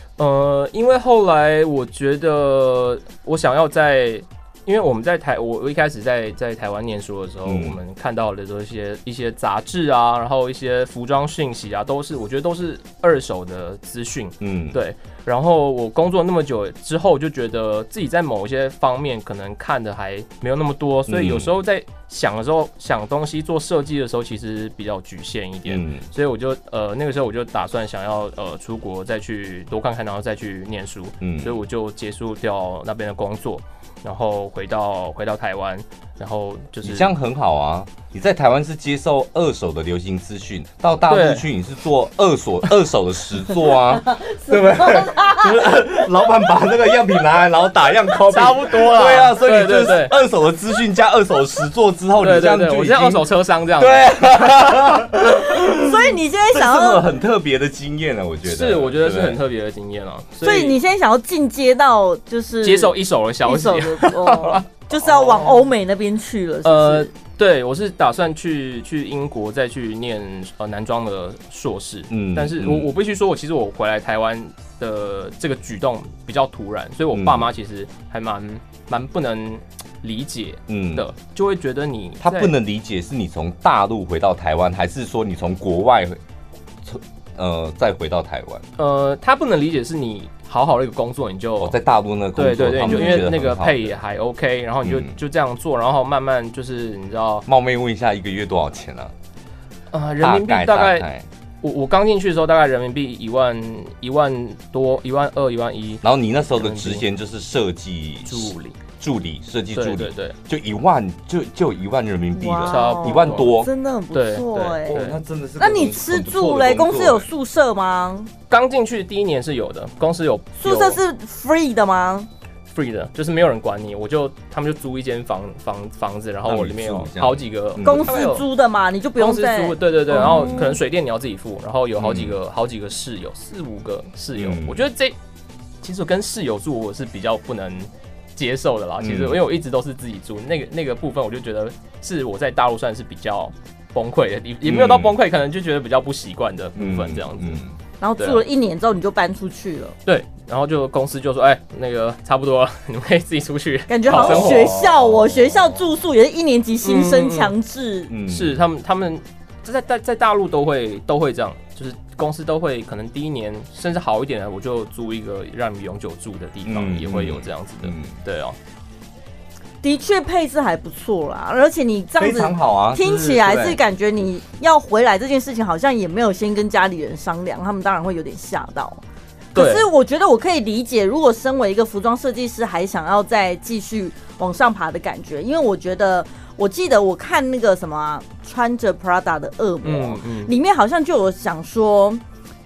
呃，因为后来我觉得我想要在。因为我们在台，我我一开始在在台湾念书的时候，嗯我们看到的都是一些一些杂志啊，然后一些服装讯息啊，都是我觉得都是二手的资讯。嗯，对，然后我工作那么久之后，就觉得自己在某一些方面可能看的还没有那么多，所以嗯有时候在想的时候，想东西做设计的时候，其实比较局限一点。嗯所以我就呃那个时候我就打算想要呃出国再去多看看，然后再去念书，嗯所以我就结束掉那边的工作，然后回到回到台湾，然后就是你这样很好啊！你在台湾是接受二手的流行资讯，到大陆对去你是做二手二手的实作 啊，对不对？就是呃老板把那个样品拿来，然后打 样 copy，差不多啦对啊，所以你对就对是对二手的资讯加二手实作之后，对你这对样对，就我已现在经二手车商这样，对，啊 所以你现在这是想个要，很特别的经验了，我觉得是我觉得是很特特别的经验啊，所以你现在想要进阶到就是接受一手的消一息手。的哦，就是要往欧美那边去了，是不呃是？，对，我是打算去去英国再去念呃男装的硕士，嗯嗯，但是嗯我我必须说，我其实我回来台湾的这个举动比较突然，所以我爸嗯妈其实还蛮蛮不能理解嗯的，就会觉得你他在不能理解是你从大陆回到台湾，还是说你从国外从呃再回到台湾？呃，他不能理解是你好好的一个工作，你就哦，在大陆那个工对作，对对，他你们就因觉为得那个很好配啊的也还 OK，然后你就嗯就这样做，然后慢慢就是你知道，冒昧问一下，一个月多少钱啊？呃，人民币大大概概我我刚进去的时候大概人民币一万一万多，一万二一万一然后你那时候的职衔就是设计助理，助理，设计助对理，对对，就一万，就就一万人民币哇了，差不一万多。真的很不对错对哎、哦对，那真的是个那很。你吃很不错住的嘞？工公司作有欸宿舍吗？刚进去第一年是有的，公司有宿舍是 free 的吗？ free 的，就是没有人管你，我就他们就租一间房房房子，然后让我你里面住有这样好几个嗯公司大概有租的嘛，你就不用公司再租，对对对，哦然后可能水电你要自己付，然后有好几个、好几个室友，四五个室友，嗯我觉得这其实我跟室友住我是比较不能接受的啦。其嗯实因为我一直都是自己住，那个那个部分我就觉得是我在大陆算是比较崩溃的，也也没有到崩溃，可能就觉得比较不习惯的部分这样子。嗯然后住了一年之后你就搬出去了，对，啊然后就公司就说，哎、那个差不多了， 你们可以自己出去。感觉好生像活学校哦，学校住宿也是一年级新生强制。嗯是他们他们这在在在大陆都会都会这样，就是公司都会可能第一年甚至好一点的，我就租一个让你永久住的地方，嗯也会有这样子的。嗯对哦，的确配置还不错啦，而且你这样非子常好啊，听就是起来对是感觉你要回来这件事情，好像也没有先跟家里人商量，他们当然会有点吓到。可对是我觉得我可以理解，如果身为一个服装设计师，还想要再继续往上爬的感觉，因为我觉得，我记得我看那个什么啊、穿着 Prada 的恶魔，嗯嗯，里面好像就有想说，